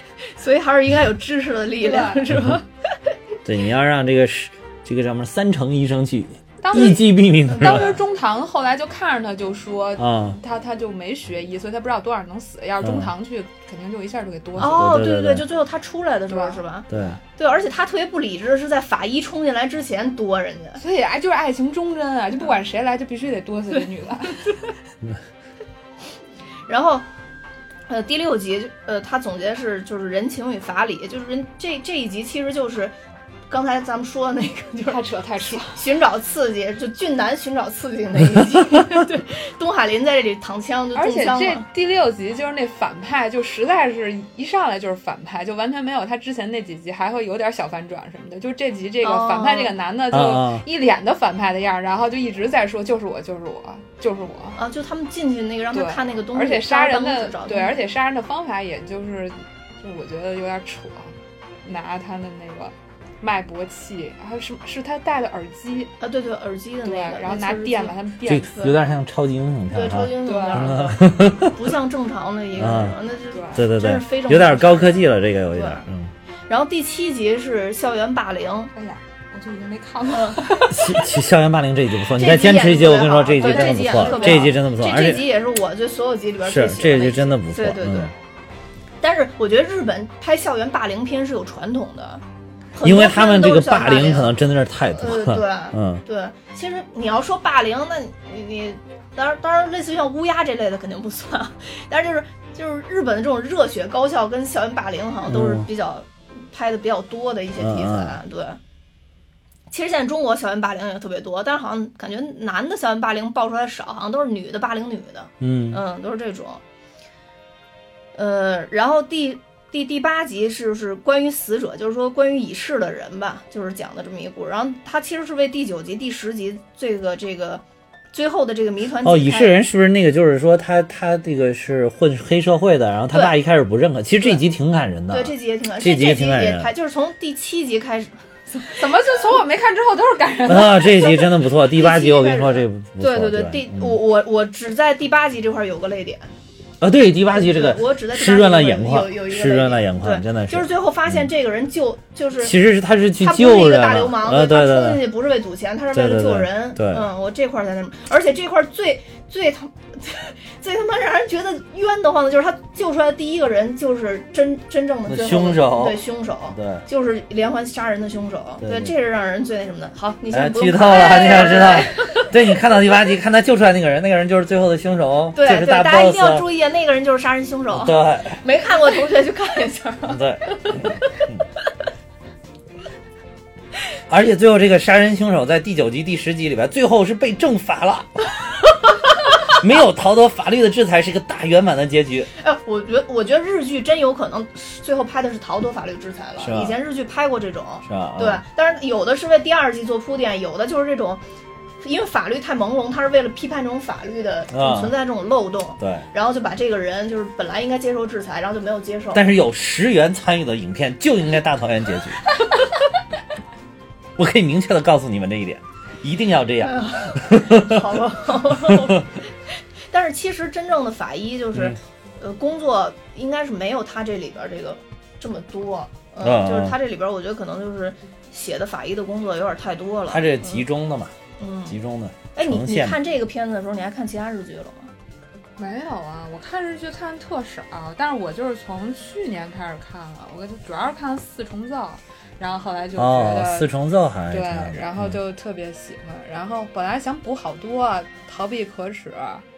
所以还是应该有知识的力量，是吧？对，你要让这个是这个叫什么三成医生去，当一时击毙命是当时吧？中堂后来就看着他就说。啊，他他就没学医，所以他不知道多少人能死。要是中堂去，肯定就一下就给多死了。哦，对对对对就最后他出来的时候对是吧？对，啊对，而且他特别不理智的是在法医冲进来之前剁人家。所以哎，就是爱情忠贞啊，就不管谁来，就必须得多死这女的。然后，呃，第六集，呃，他总结是就是人情与法理，就是人这这一集其实就是刚才咱们说的那个，就是 太扯 太扯了，寻找刺激，就俊男寻找刺激那一 集。对，东海林在这里躺枪就而中且枪这了。第六集就是那反派，就实在是一上来就是反派，就完全没有他之前那几集还会有点小反转什么的。就这集这哦个反派这个男的啊就一脸的反派的样儿，然后就一直在说就是我就是我就是我，啊，就他们进去那个让他对看那个东西，而且杀人办公的室找东对，西而且杀人的方法也就是，就我觉得有点扯，拿他的那个脉搏器，还有什么是他戴的耳机，啊，对对，耳机的对，那个，然后那拿测试电器把他们这电死。有点像超级英雄片对，啊抽，筋怎对么啊样的， 不像正常的一个嗯什么，那就对对对真对是非，常有点高科技了，这个有一点对，嗯，然后第七集是校园霸凌，哎呀，我就已经没看过。其其校园霸凌这一集不错，你这再一集坚持一集，演得我跟你说这一集特别真的不好对错，这这一一集集演真的不这错，而这且集也是我对所有集里边最是喜欢这一的集一集。真的不错，对对对嗯，但是我觉得日本拍校园霸凌片是有传统的，很多因为他们这个片都是校园霸凌可能真的是太多呃了， 对嗯，对，其实你要说霸凌，那你你当然当然类似于像乌鸦这类的肯定不算，但是就是就是日本的这种热血高校跟校园霸凌好像都是嗯比较、拍的比较多的一些题材，对。其实现在中国校园霸凌也特别多，但是好像感觉男的校园霸凌爆出来少，好像都是女的霸凌女的，嗯嗯，都是这种。呃，然后第第第八集是是关于死者，就是说关于已逝的人吧，就是讲的这么一故事。然后他其实是为第九集、第十集这个这个最后的这个谜团哦，解已开逝人是不是那个？就是说他他这个是混黑社会的，然后他对爸一开始不认可。其实这集挺感人的，对这集也挺感人，这集也这挺感人也拍，就是从第七集开始， 怎么就从我没看之后都 是感人？啊，这一集真的不错。第八集我跟你说这不错，对对对对，吧第嗯我我我只在第八集这块有个泪点，啊，对第八集这个对我只在第八集湿润了有眼眶有有一，个湿润了泪点眼眶，对真的嗯就是最后发现这个人救就是其实是他是去他不是救一个人大了流氓，啊，他对冲进对去不是为赌钱，他是为了对对救对人。对嗯，我这块儿才那什么，而且这块儿最最他最他妈让人觉得冤得慌的就是他救出来的第一个人就是真真正的最后凶手对凶手，对就是连环杀人的凶手，对对这是让人最那什么的。好，你对，哎，先不剧用透看了， 哎你想知道？对你看到第八集，看他救出来那个人，那个人就是最后的凶手，对就对，是大家一 boss 啊定。要注意，啊那个人就是杀人凶手。对没看过同学去看一下。 对。而且最后这个杀人凶手在第九集、第十集里边，最后是被正 法了，没有逃脱法律的制裁，是一个大圆满的结局。哎，我觉得我觉得日剧真有可能最后拍的是逃脱法律制裁是吧了。以前日剧拍过这种，是啊吧？对，但是有的是为第二季做铺垫，有的就是这种，因为法律太朦胧，它是为了批判这种法律的这种啊存在这种漏洞，对。然后就把这个人就是本来应该接受制裁，然后就没有接受。但是有十元参与的影片就应该大团圆结局。我可以明确的告诉你们这一点，一定要这嗯样。好吧。 但是其实真正的法医就是，嗯呃，工作应该是没有他这里边儿这个这么多，嗯，嗯就是嗯他这里边儿我觉得可能就是写的法医的工作有点太多了。它这是集中的嘛，嗯，嗯集中的。哎，你呈你现看这个片子的时候，你还看其他日剧了吗？没有啊，我看日剧看的特少，但是我就是从去年开始看了，我主要是看了四重奏，然后后来就觉哦，得、四重奏好像也对挺好看，的嗯然后就特别喜欢，然后本来想补好多啊，逃避可耻，